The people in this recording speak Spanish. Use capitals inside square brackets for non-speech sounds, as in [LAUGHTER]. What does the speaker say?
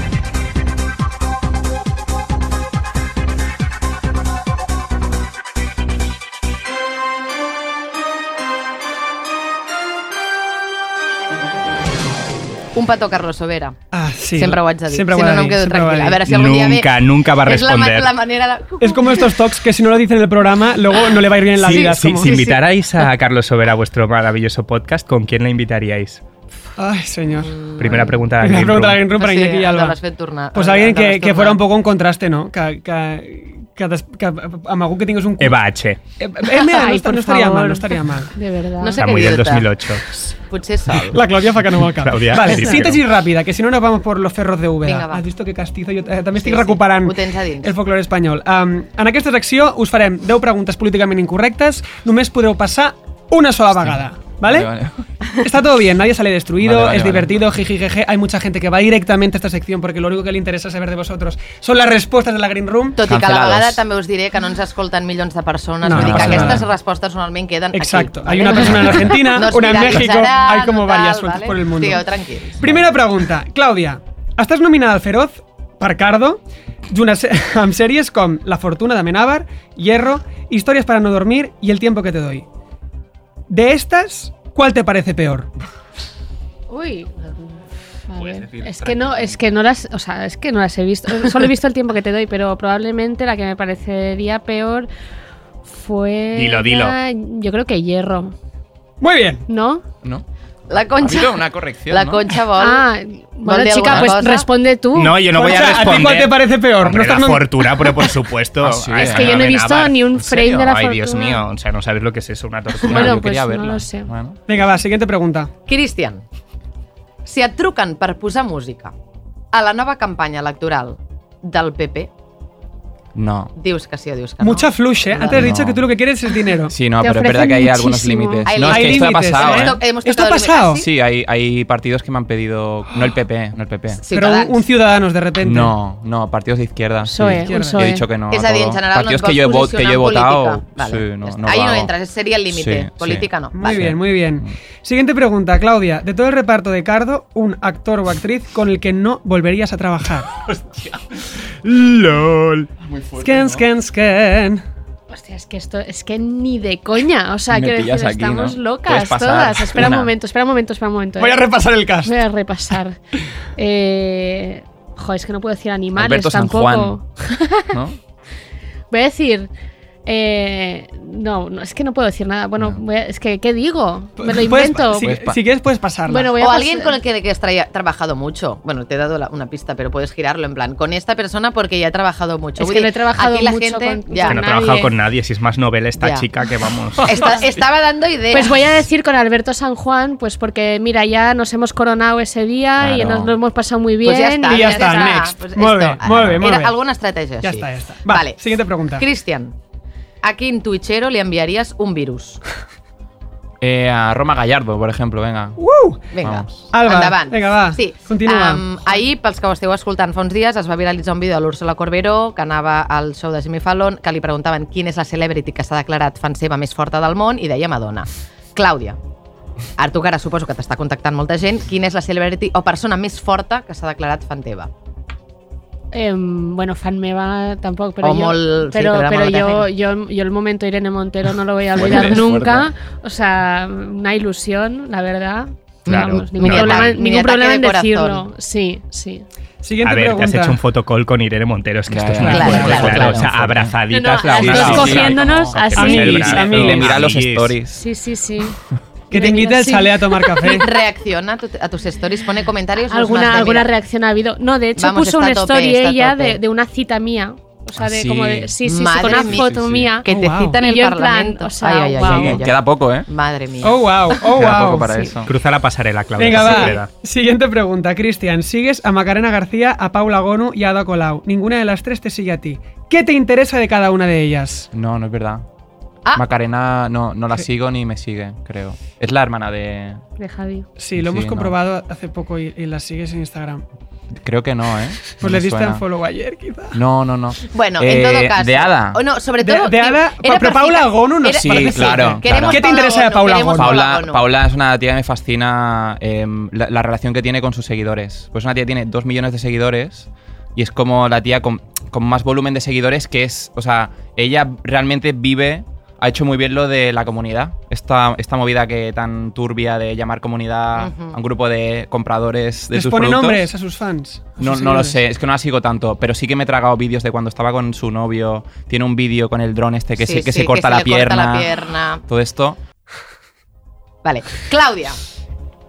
Un petó, Carlos Sobera. Ah, sí. Sempre ho haig de dir. Sempre ho si no, ha de no em dir, quedo sempre ho ha de tranquil·la. A dir. veure si algun dia ve... Nunca, nunca va a És la, ma- responder. la manera de... Es como estos talks que si no lo dicen en el programa, luego no le va a ir bien en la Sí, vida. es sí, como- si invitarais a [LAUGHS] Carlos Sobera a vuestro maravilloso podcast, ¿con quién la invitaríais? Ay, señor. Primera pregunta de Primera pregunta a la Green Room. Green Room para Sí, Iñaki y te Alba. l'has fet tornar. Pues Te alguien l'has que, que tornat. fuera un poco un contraste, ¿no? Que, que, que, des- que amb algú que tingués un... cul- Eva H. Eh, eh, mira, no, Ay, està- por no estaria favor. mal, no estaria mal. [LAUGHS] De verdad. No sé Está qué muy del idiota. 2008. Potser sol. La Claudia fa que no vol cap. Claudia, vale, sí, sí, síntesis que ràpida, que si no nos vamos por los ferros de Úbeda. Vinga, va. Has visto que castizo, jo eh, també estic Sí, sí, recuperant ho tens a dins. el folclore espanyol. Um, en aquesta secció us farem 10 preguntes políticament incorrectes, només podeu passar una sola vegada. ¿Vale? [LAUGHS] Está todo bien, nadie sale destruido, Vale, vale, es vale. divertido, jijijeje. Hay mucha gente que va directamente a esta sección porque lo único que le interesa saber de vosotros son las respuestas de la Green Room. Tot i que a la Cancelados. vegada també us diré que no ens escolten milions de persones, No, vull dir no que passa aquestes nada. respostes normalment queden Exacto. aquí. Hay una persona en [LAUGHS] Argentina, No es una en viralitzarà, México, hay como no varias tal, sueltas vale? oh, por el mundo. Estigueu tranquils. Primera pregunta, Clàudia. Estàs nominada al Feroz per Cardo junt a [LAUGHS] se- amb sèries com La fortuna de Menábar, Hierro, Historias para no dormir y El tiempo que te doy. De estas, ¿cuál te parece peor? Uy. A Puedes ver, decir es que no, es que no las, o sea, es que no las he visto. [LAUGHS] Solo he visto el tiempo que te doy, pero probablemente la que me parecería peor fue. Dilo, dilo. Yo creo que hierro, Muy bien. ¿no? ¿No? La Ha Concha... habido una corrección. La ¿no? Concha vol... ah, bueno, dir chica, alguna pues cosa? responde tú. No, yo no voy a Concha, ¿a ti responder. cuál te parece peor? Hombre, No estás la nom- fortuna, pero [LAUGHS] por supuesto. Ah, sí, Ay, es no, que yo no no he ven a visto bar. ni un eh, ¿En frame de serio? la Ay, Dios fortuna. mío, o sea, no sabes lo que es eso, una tortura. Bueno, yo quería pues no verla. lo sé. Bueno. Vinga, va, siguiente pregunta. Ah, Cristian, si et truquen per posar música a la nova campanya electoral del PP, No. Dius que sí o dius que no. Mucha flush, ¿eh? Antes has dicho No. que tú lo que quieres es dinero. Sí, no, Te pero es verdad ofrecen que hay algunos muchísimo. límites. Hay No, es que esto ha límites, pasado, ¿eh? ¿eh? Esto- hemos Esto ha tocado el límite, pasado. ¿sí? Sí, hay, hay partidos que me han pedido. No el PP, no el PP. Pero Ciutadans. un, un Ciudadanos de repente. No, no, partidos de izquierda. sí. PSOE, un Izquierda. Yo he PSOE. dicho que no. És a a dir, en todo. general no et partidos vols que yo, he vo- que yo posicionar he votado. política. Vale, sí, no, ja està. no Ahí lo no hago. entras, sería el límite. Sí, Política sí. no. Muy Vale. bien, muy bien. Siguiente pregunta, Claudia. De todo el reparto de Cardo, un actor o actriz con el que no volverías a trabajar. [LAUGHS] LOL. Scan, scan, scan. Hostia, es que esto es que ni de coña. O sea, Me quiero decir, pillas aquí, estamos ¿no? locas Puedes pasar todas. Espera una. un momento, espera un momento, espera un momento. Voy eh. a repasar el cast. Voy [LAUGHS] a repasar. Eh, jo, es que no puedo decir animales Alberto San tampoco. Juan. [LAUGHS] ¿No? Voy a decir. eh, no, no, es que no puedo decir nada. Bueno, voy a- es que, ¿qué digo? Me [LAUGHS] lo Puedes- invento. Si, Puedes pa- si quieres, puedes pasarla. Bueno, voy a O pas- alguien con el que, que has tra- trabajado mucho. Bueno, te he dado la- una pista, pero puedes girarlo en plan. Con esta persona porque ya he trabajado mucho. Es Vull que dir, no he trabajado aquí la mucho gente con- ya. que no ha nadie. trabajado con nadie, si es más novela esta Ya. chica que [LAUGHS] vamos. [LAUGHS] Está- estaba dando ideas. Pues voy a decir con Alberto San Juan, pues porque mira, ya nos hemos coronado ese día y Claro. nos lo hemos pasado muy bien. Pues ya está, Y ya mira, está, ja next. Pues Molt esto. bé, molt bé, molt Era bé. alguna estrategia Ya sí. está, ya está. Va, vale. siguiente pregunta. Cristian, ¿a quin tuichero le enviarías un virus? Eh, a Roma Gallardo, por ejemplo, venga. ¡Woo! Vinga, Vamos. Alba, endavant. vinga, va, Sí. continua. Em, ahir, pels que ho esteu escoltant fa uns dies, es va viralitzar un vídeo de l'Úrsula Corberó, que anava al show de Jimmy Fallon, que li preguntaven quina és la celebrity que s'ha declarat fan seva més forta del món, i deia Madonna. Clàudia, ara tu que ara suposo que t'està contactant molta gent, quina és la celebrity o persona més forta que s'ha declarat fan teva? Em, bueno, fan me va tampoco, pero O yo, mol- sí, pero, pero era pero yo, molotejero. yo, yo el momento Irene Montero no lo voy a Fuerte, olvidar fuerte. nunca. O sea, una ilusión, la verdad. Claro, Vamos, ningún normal. problema, Mini ningún ataque problema de en corazón. decirlo. Sí, sí. Siguiente a ver, pregunta. te has hecho un fotocall con Irene Montero, es que Ya, esto es ya, muy ya. fuerte, Claro, claro, O sea, claro. abrazaditas No, no, la una las a la dos otra. cogiéndonos Como que así. se Amiguis, abrazan. amiguis. Le mira los Amiguis. stories. Sí, sí, sí. Que te Mira, invite el sí. chale a [LAUGHS] tomar café. Reacciona a, tu- a tus stories, pone comentarios. no es más alguna, de alguna mirar. reacción ha habido. No, de hecho Vamos, está puso una a tope, story está a ella tope. de, de una cita mía. O sea, Ah, de sí. como de. Sí, sí, sí, Madre con una mía. foto Sí, sí. mía. Que Oh, te wow. citan en Y el yo en plan, Parlamento. o sea, ay, ay, ay, wow. ay, ay. Queda poco, ¿eh? Madre mía. Oh, wow, oh, Queda wow. poco para Sí. eso. Cruza la pasarela, Claudia. Venga, se va. queda. Siguiente pregunta, Cristian. Sigues a Macarena García, a Paula Gonu y a Ada Colau. Ninguna de las tres te sigue a ti. ¿Qué te interesa de cada una de ellas? No, no es verdad. Ah. Macarena no, no la sigo ni me sigue, creo. Es la hermana de. De Javi. Sí, lo Sí, hemos no. comprobado hace poco y, y las sigues en Instagram. Creo que no, ¿eh? No Pues le me diste suena. un follow ayer, quizá. No, no, no. Bueno, Eh, en todo caso. De Ada. O no, sobre De- todo. de que Ada, era pero perfil- Paula Gono no era- Sí, para mí claro, claro. Queremos ¿Qué te interesa de Paula queremos Gono? Paula, Gono. Paula es una tía que me fascina eh, la, la relación que tiene con sus seguidores. Pues una tía que tiene dos millones de seguidores y es como la tía con, con más volumen de seguidores que es, o sea, ella realmente vive, ha hecho muy bien lo de la comunidad. Esta, esta movida que tan turbia de llamar comunidad Ujú. a un grupo de compradores de ¿Les sus pone productos. nombres a sus fans? a sus No, no lo seguidores? sé, es que no la sigo tanto, pero sí que me he tragado vídeos de cuando estaba con su novio. Tiene un vídeo con el dron este que, Sí, se, que sí, se corta, la, le corta pierna, la pierna. Todo esto. Vale. Claudia.